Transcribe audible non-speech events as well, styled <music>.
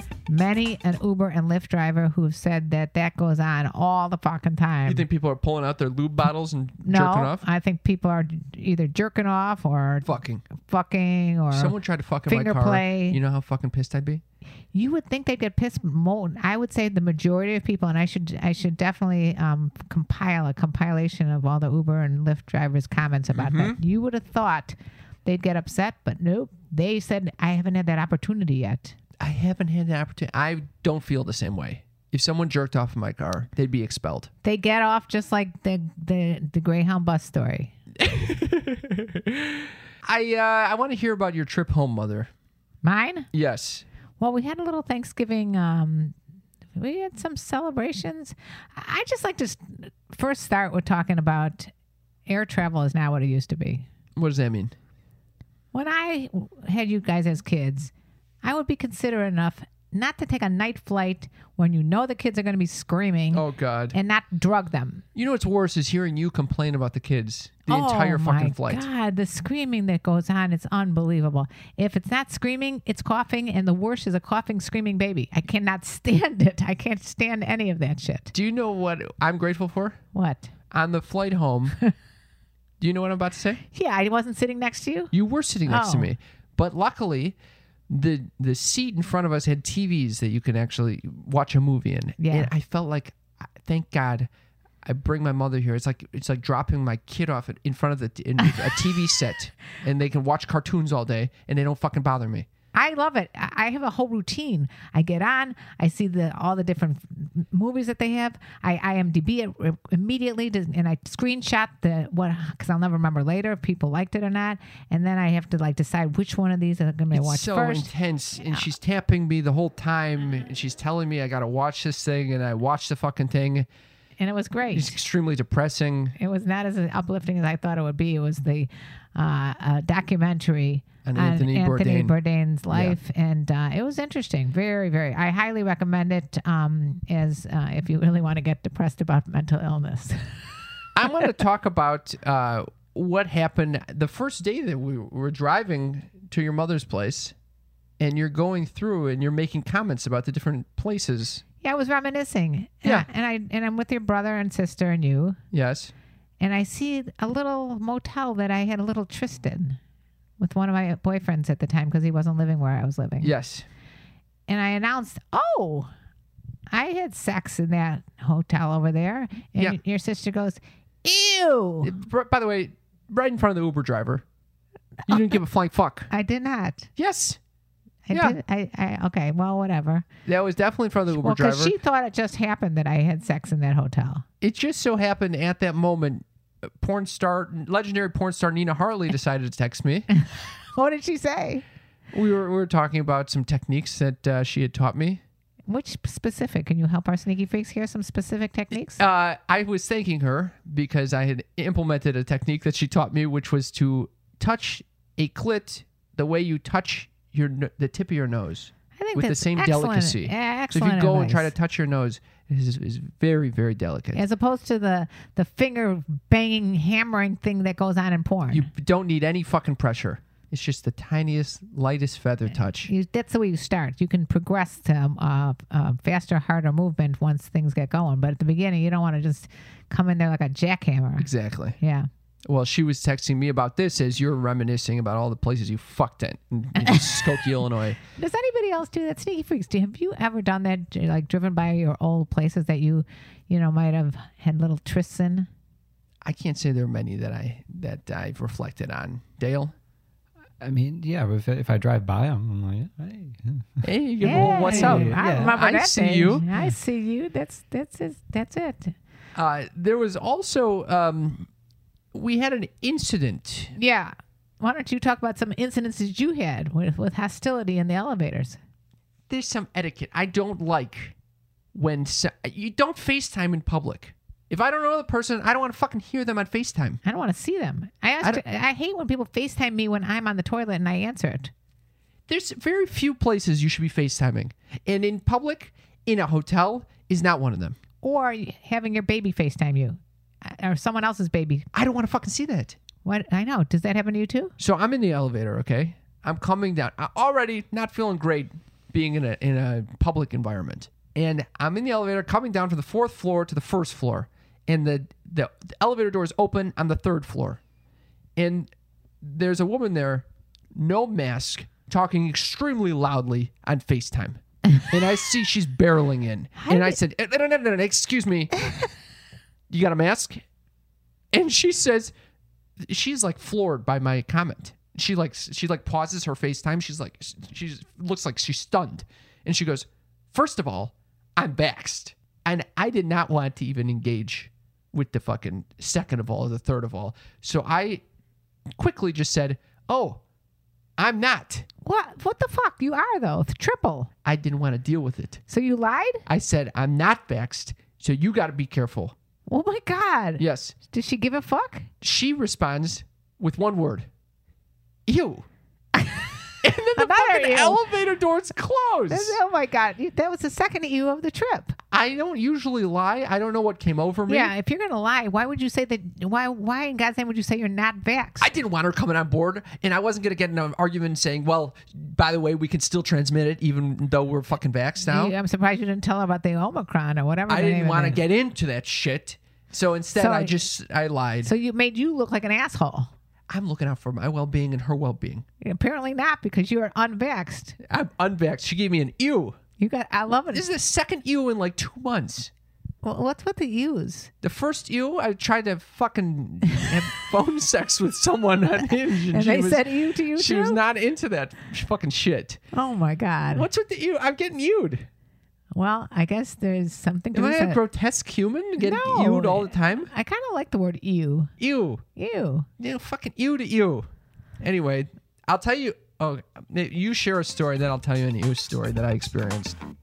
many an Uber and Lyft driver who have said that that goes on all the fucking time. You think people are pulling out their lube bottles and no, jerking off? I think people are either jerking off or Fucking. fucking or Someone tried to fuck in Finger my car. play. You know how fucking pissed I'd be? you would think they'd get pissed more. I would say the majority of people, and I should I should definitely um, compile a compilation of all the Uber and Lyft drivers' comments about that. You would have thought they'd get upset, but nope. They said I haven't had that opportunity yet. I haven't had the opportunity. I don't feel the same way. If someone jerked off in my car, they'd be expelled. They get off just like the the, the Greyhound bus story. I uh, I want to hear about your trip home, mother. Mine? Yes. Well, we had a little Thanksgiving. Um, we had some celebrations. I I just like to s- first start with talking about air travel is not what it used to be. What does that mean? When I had you guys as kids, I would be considerate enough not to take a night flight when you know the kids are going to be screaming Oh God. and not drug them. you know what's worse is hearing you complain about the kids the Oh, entire fucking my flight. God, the screaming that goes on, it's unbelievable. If it's not screaming, it's coughing, and the worst is a coughing, screaming baby. I cannot <laughs> stand it. I can't stand any of that shit. Do you know what I'm grateful for? What? On the <laughs> flight home, do you know what I'm about to say? Yeah, I wasn't sitting next to you. You were sitting next to Oh. me, but luckily, the the seat in front of us had TVs that you can actually watch a movie in. Yeah. and I felt like, thank God, I bring my mother here. It's like it's like dropping my kid off in front of the in <laughs> a TV set, and they can watch cartoons all day, and they don't fucking bother me. I love it. I I have a whole routine. I get on. I see the all the different m- movies that they have. I IMDb it r- immediately, to, and I screenshot the what because I'll never remember later if people liked it or not. And then I have to like decide which one of these I'm going to watch so first. intense and she's tapping me the whole time and she's telling me i gotta watch this thing and i watch the fucking thing and it was great. it's extremely depressing It was not as uplifting as I thought it would be. It was the uh, uh, documentary On on Anthony Anthony, Bourdain. Bourdain's life, and uh, it was interesting. Very, very. I highly recommend it um, as uh, if you really want to get depressed about mental illness. <laughs> i want to talk about uh, what happened the first day that we were driving to your mother's place and you're going through and you're making comments about the different places yeah, I was reminiscing. And Yeah. I- and I and I'm with your brother and sister and you, yes and I see a little motel that I had a little tryst in with one of my boyfriends at the time because he wasn't living where I was living. yes and I announced, "Oh, I had sex in that hotel over there." And Yeah. your sister goes, "Ew." B- by the way right in front of the uber driver you didn't give a flying fuck I did not. yes I Yeah. did. I, I okay. Well, whatever. that was definitely in front of the uber Well, because driver she thought it just happened that I had sex in that hotel. <laughs> it just so happened at that moment uh, porn star legendary porn star nina hartley decided to text me What did she say? we were, we were talking about some techniques that uh, she had taught me Which specific? Can you help our sneaky freaks here? Some specific techniques. uh, i was thanking her because i had implemented a technique that she taught me which was to touch a clit the way you touch your n- the tip of your nose I think with the that's same excellent- delicacy Yeah, so if excellent you go and try to advice. touch your nose it is, is very very delicate as opposed to the the finger banging, hammering thing that goes on in porn. you don't need any fucking pressure it's just the tiniest lightest feather touch you, that's the way you start. You can progress to um, uh, uh, faster, harder movement once things get going. But at the beginning, you don't want to just come in there like a jackhammer. exactly Yeah. Well, she was texting me about this as you're reminiscing about all the places you fucked at in, <laughs> in Skokie, Illinois. Does anybody else do that? Sneaky freaks. Do have you ever done that? j- Like driven by your old places that you, you know, might have had little trysts in. I can't say there are many that I that I've reflected on. Dale, I mean, yeah, if, if I drive by them, I'm like, hey. hey, you give a whole what's up? I Yeah. remember I that see thing. you. I see you. That's that's it. That's it. Uh, there was also um, we had an incident. Yeah. Why don't you talk about some incidents that you had with, with hostility in the elevators? There's some etiquette I don't like when so- you don't FaceTime in public. If I don't know the person, I don't want to fucking hear them on FaceTime. I don't want to see them. I asked. I, hate when people Facetime me when I'm on the toilet and I answer it. There's very few places you should be FaceTiming, and in public, in a hotel, is not one of them. Or having your baby Facetime you, or someone else's baby. I don't want to fucking see that. What I know. Does that happen to you too? So I'm in the elevator, okay? I'm coming down. I already not feeling great being in a in a public environment. And I'm in the elevator coming down from the fourth floor to the first floor. And the, the, the elevator door is open on the third floor. And there's a woman there, no mask, talking extremely loudly on FaceTime. and I see she's barreling in. and I said, "Eh, no, no, no, no, excuse me. you got a mask? And she says, she's like floored by my comment. She like she like pauses her FaceTime. She's like she looks like she's stunned, and she goes, first of all, I'm vaxxed, and I did not want to even engage with the fucking second of all, the third of all. So I quickly just said, oh, I'm not. What? What the fuck? You are though. Triple. I didn't want to deal with it. So you lied? I said I'm not vaxxed, so you got to be careful. Oh my god. Yes, Did she give a fuck? she responds with one word, <laughs> "Ew." and then the Another fucking ew. elevator doors close. Oh my god. You- That was the second you of the trip. I don't usually lie. I don't know what came over me. Yeah. If you're gonna lie, why would you say that? Why? Why in God's name would you say you're not vaxxed? I didn't want her coming on board, and I wasn't going to get in an argument saying, "Well, by the way, we can still transmit it, even though we're fucking vaxxed now." You- I'm surprised you didn't tell her about the Omicron or whatever. I the name didn't of want to it. get into that shit, so instead, So- I just I lied. So you made you look like an asshole. I'm looking out for my well-being and her well-being. Apparently not, because you are unvaxxed. I'm unvaxxed. She gave me an ew. You got. I love it. This is the second ew in like two months. Well, what's with the U's? The first ew, I tried to fucking have <laughs> phone sex with someone on Hinge, and, And she they was, said you to you she too. was not into that fucking shit. oh my God. What's with the ew? I'm getting ewed. Well, I guess there's something. to Am I this a that- grotesque human getting No. ewed all the time? I kind of like the word "ew." Ew. Ew. You know, fucking ew to ew. Anyway, I'll tell you. Oh, you share a story, then I'll tell you an ew story that I experienced.